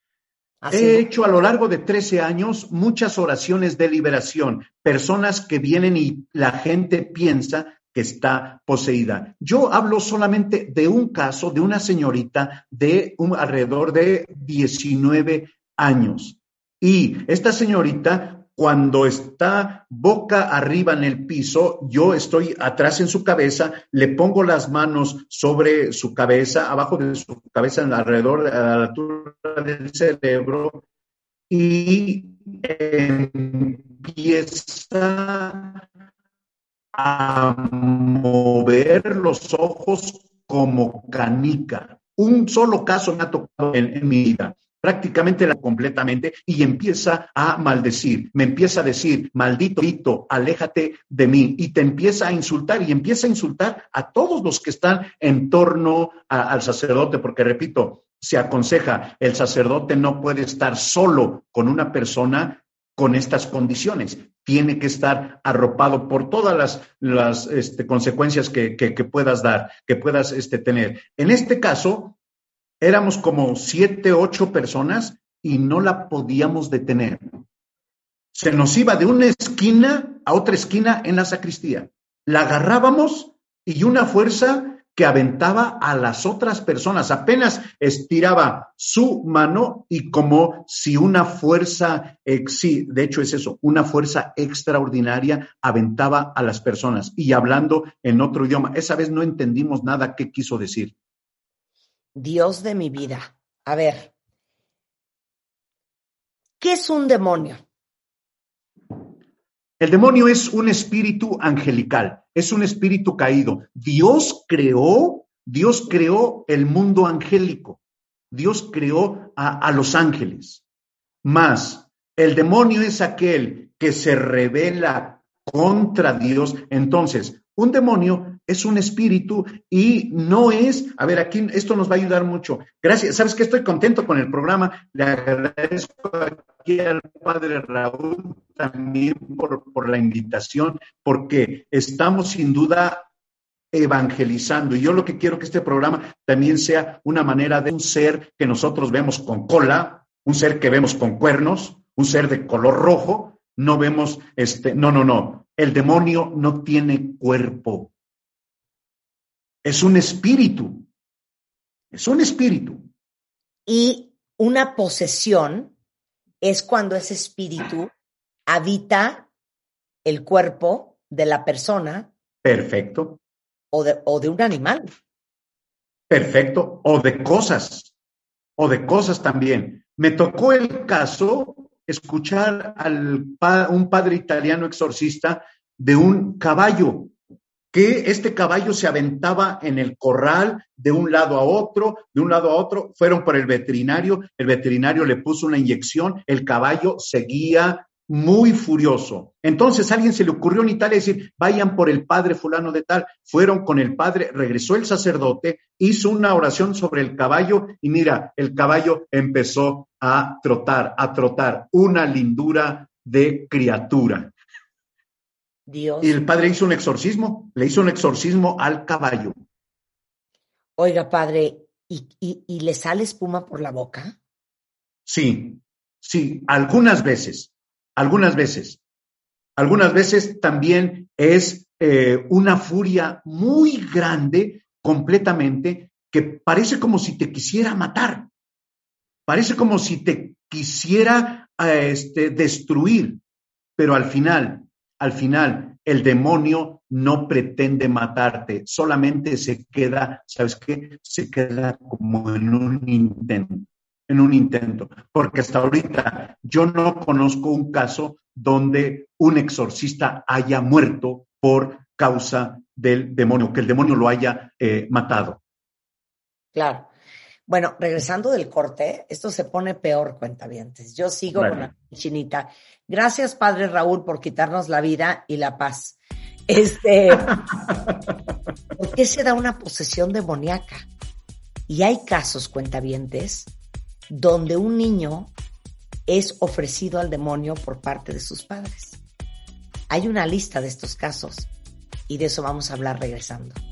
He hecho a lo largo de 13 años muchas oraciones de liberación, personas que vienen y la gente piensa que está poseída. Yo hablo solamente de un caso de una señorita de un, alrededor de 19 años. Y esta señorita cuando está boca arriba en el piso, yo estoy atrás en su cabeza, le pongo las manos sobre su cabeza, abajo de su cabeza, alrededor, a la altura del cerebro, y empieza a mover los ojos como canica. Un solo caso me ha tocado en mi vida prácticamente la completamente y empieza a maldecir, me empieza a decir, maldito, hito, aléjate de mí y te empieza a insultar y empieza a insultar a todos los que están en torno al sacerdote, porque repito, se aconseja, el sacerdote no puede estar solo con una persona con estas condiciones. Tiene que estar arropado por todas las, las este, consecuencias que, que, puedas dar, que puedas este, tener. En este caso, éramos como siete, ocho personas y no la podíamos detener. Se nos iba de una esquina a otra esquina en la sacristía. La agarrábamos y una fuerza que aventaba a las otras personas. Apenas estiraba su mano y como si una fuerza, sí, de hecho es eso, una fuerza extraordinaria aventaba a las personas y hablando en otro idioma. Esa vez no entendimos nada qué quiso decir. Dios de mi vida. A ver, ¿qué es un demonio? El demonio es un espíritu angelical, es un espíritu caído. Dios creó, Dios creó el mundo angélico. Dios creó a, a los ángeles. Más, el demonio es aquel que se revela contra Dios. Entonces, un demonio es un espíritu y no es, a ver, aquí esto nos va a ayudar mucho. Gracias, sabes que estoy contento con el programa. Le agradezco aquí al padre Raúl también por, la invitación, porque estamos sin duda evangelizando. Y yo lo que quiero que este programa también sea una manera de un ser que nosotros vemos con cola, un ser que vemos con cuernos, un ser de color rojo, no vemos, este, no, no, no, el demonio no tiene cuerpo. Es un espíritu. Es un espíritu. Y una posesión es cuando ese espíritu habita el cuerpo de la persona. Perfecto. O de, o de un animal. Perfecto. O de cosas. O de cosas también. Me tocó el caso escuchar al un padre italiano exorcista de un caballo, que este caballo se aventaba en el corral de un lado a otro, de un lado a otro, fueron por el veterinario, el veterinario le puso una inyección, el caballo seguía muy furioso. Entonces a alguien se le ocurrió en Italia decir, vayan por el padre fulano de tal. Fueron con el padre, regresó el sacerdote, hizo una oración sobre el caballo y mira, el caballo empezó a trotar, a trotar, una lindura de criatura. Dios. Y el padre hizo un exorcismo, le hizo un exorcismo al caballo. Oiga, padre, ¿y, y, y le sale espuma por la boca? Sí, sí, algunas veces algunas veces. Algunas veces también es eh, una furia muy grande, completamente, que parece como si te quisiera matar. Parece como si te quisiera eh, este, destruir. Pero al final, al final, el demonio no pretende matarte, solamente se queda, ¿sabes qué? Se queda como en un intento. en un intento, porque hasta ahorita yo no conozco un caso donde un exorcista haya muerto por causa del demonio, que el demonio lo haya eh, matado. Claro. Bueno, regresando del corte, esto se pone peor, cuentavientes. Yo sigo con la chinita. Gracias, padre Raúl, por quitarnos la vida y la paz. Este, ¿por qué se da una posesión demoníaca? Y hay casos, cuentavientes, donde un niño es ofrecido al demonio por parte de sus padres. Hay una lista de estos casos y de eso vamos a hablar regresando.